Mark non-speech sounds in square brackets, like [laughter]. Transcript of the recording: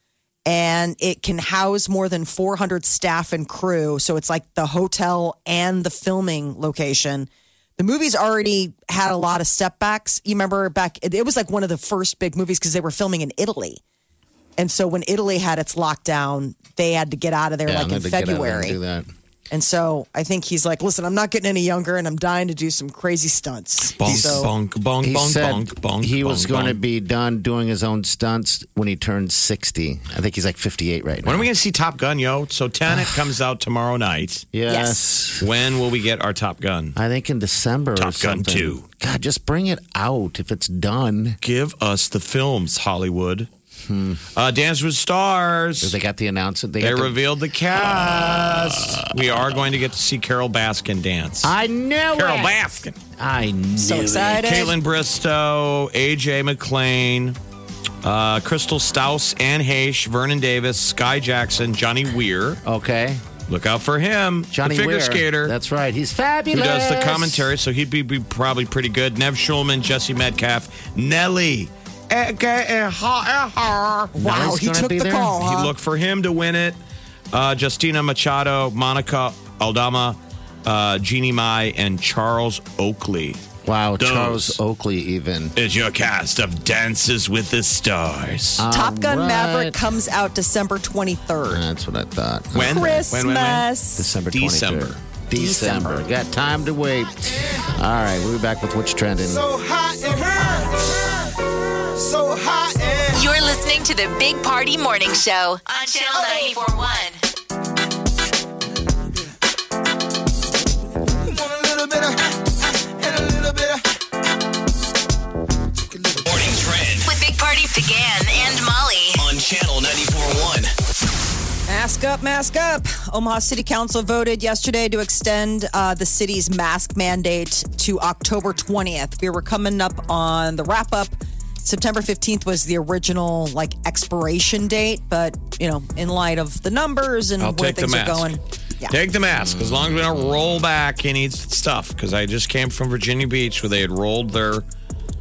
and it can house more than 400 staff and crew. So it's like the hotel and the filming location. The movie's already had a lot of setbacks. You remember back, it it was like one of the first big movies because they were filming in Italy. And so when Italy had its lockdown, they had to get out of there Yeah, like I'm in gonna get out of there and February. do that. And so I think he's like, listen, I'm not getting any younger and I'm dying to do some crazy stunts. Bonk, so, bonk, bonk, He bonk, said bonk, bonk. he was bonk, going to bonk. be done doing his own stunts when he turned 60. I think he's like 58 right now. When are we going to see Top Gun, yo? So [sighs] Tenet comes out tomorrow night. Yes. When will we get our Top Gun? I think in December or Top Gun something. 2. God, just bring it out if it's done. Give us the films, Hollywood. Uh, Dance with Stars. Hmm. They got the announcement. They, They got the- revealed the cast. we are going to get to see Carol Baskin dance. I know Carol it. Baskin. I knew so excited. Caitlin Bristow, AJ McLean, uh, Crystal Staus, Anne Heche, Vernon Davis, Sky Jackson, Johnny Weir. it. Okay. Look out for him. Johnny the figure Weir. skater. That's right. He's fabulous. who does the commentary, so he'd be, be probably pretty good. Nev Schulman, Jesse Metcalf, Nelly. Eh, AKA Har- Har. Now Wow, he's he gonna took be the there? call. eh, He huh? looked for him to win it. Uh, Justina Machado, Monica Aldama, uh, Jeannie Mai, and Charles Oakley Wow, Those. Charles Oakley even. is your cast of Dances with the Stars. Top Gun All right. Maverick comes out December 23rd. That's what I thought. Uh, when? Christmas. When, when, when? December 23rd. December. December. Got time to wait. All right, we'll be back with What's Trending. So hot in here. So hot in You're listening to the Big Party Morning Show on Channel 941. Want a little bit of, and a little bit of. Morning trend With Big Party began and Molly. on channel 941. Mask up, mask up. Omaha City Council voted yesterday to extend uh, the city's mask mandate to October 20th. We were coming up on the wrap up. September 15th was the original like expiration date, but you know, in light of the numbers and I'll where take the things are mask. going. Yeah. Take the mask. As long as we don't roll back any stuff, because I just came from Virginia Beach where they had rolled their